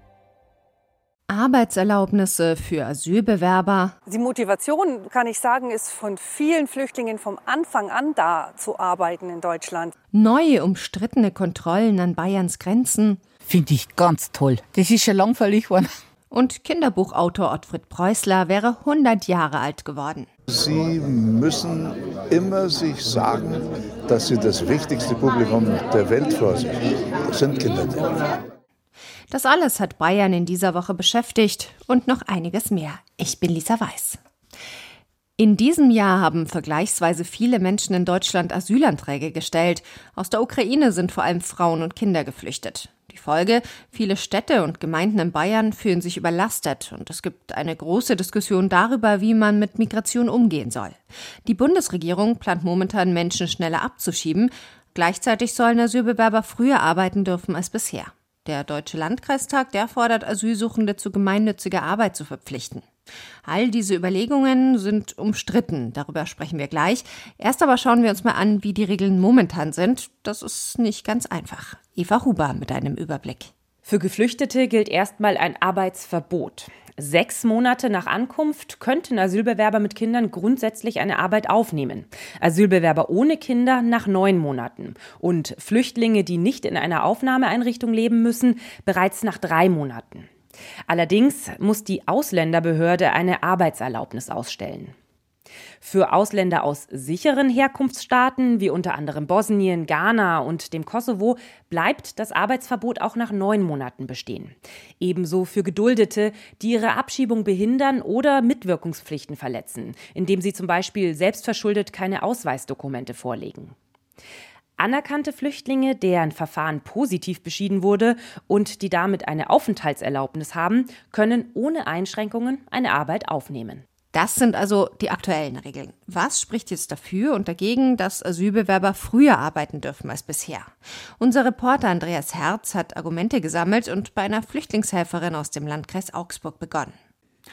Arbeitserlaubnisse für Asylbewerber. Die Motivation, kann ich sagen, ist von vielen Flüchtlingen vom Anfang an da zu arbeiten in Deutschland. Neue umstrittene Kontrollen an Bayerns Grenzen. Finde ich ganz toll. Das ist schon langweilig geworden. Und Kinderbuchautor Ottfried Preußler wäre 100 Jahre alt geworden. Sie müssen immer sich sagen, dass Sie das wichtigste Publikum der Welt vor sich haben. Das sind Kinder. Das alles hat Bayern in dieser Woche beschäftigt und noch einiges mehr. Ich bin Lisa Weiß. In diesem Jahr haben vergleichsweise viele Menschen in Deutschland Asylanträge gestellt. Aus der Ukraine sind vor allem Frauen und Kinder geflüchtet. Die Folge, viele Städte und Gemeinden in Bayern fühlen sich überlastet und es gibt eine große Diskussion darüber, wie man mit Migration umgehen soll. Die Bundesregierung plant momentan, Menschen schneller abzuschieben. Gleichzeitig sollen Asylbewerber früher arbeiten dürfen als bisher. Der Deutsche Landkreistag, der fordert Asylsuchende zu gemeinnütziger Arbeit zu verpflichten. All diese Überlegungen sind umstritten, darüber sprechen wir gleich. Erst aber schauen wir uns mal an, wie die Regeln momentan sind. Das ist nicht ganz einfach. Eva Huber mit einem Überblick. Für Geflüchtete gilt erstmal ein Arbeitsverbot. Sechs Monate nach Ankunft könnten Asylbewerber mit Kindern grundsätzlich eine Arbeit aufnehmen. Asylbewerber ohne Kinder nach neun Monaten. Und Flüchtlinge, die nicht in einer Aufnahmeeinrichtung leben müssen, bereits nach drei Monaten. Allerdings muss die Ausländerbehörde eine Arbeitserlaubnis ausstellen. Für Ausländer aus sicheren Herkunftsstaaten wie unter anderem Bosnien, Ghana und dem Kosovo bleibt das Arbeitsverbot auch nach neun Monaten bestehen. Ebenso für Geduldete, die ihre Abschiebung behindern oder Mitwirkungspflichten verletzen, indem sie zum Beispiel selbstverschuldet keine Ausweisdokumente vorlegen. Anerkannte Flüchtlinge, deren Verfahren positiv beschieden wurde und die damit eine Aufenthaltserlaubnis haben, können ohne Einschränkungen eine Arbeit aufnehmen. Das sind also die aktuellen Regeln. Was spricht jetzt dafür und dagegen, dass Asylbewerber früher arbeiten dürfen als bisher? Unser Reporter Andreas Herz hat Argumente gesammelt und bei einer Flüchtlingshelferin aus dem Landkreis Augsburg begonnen.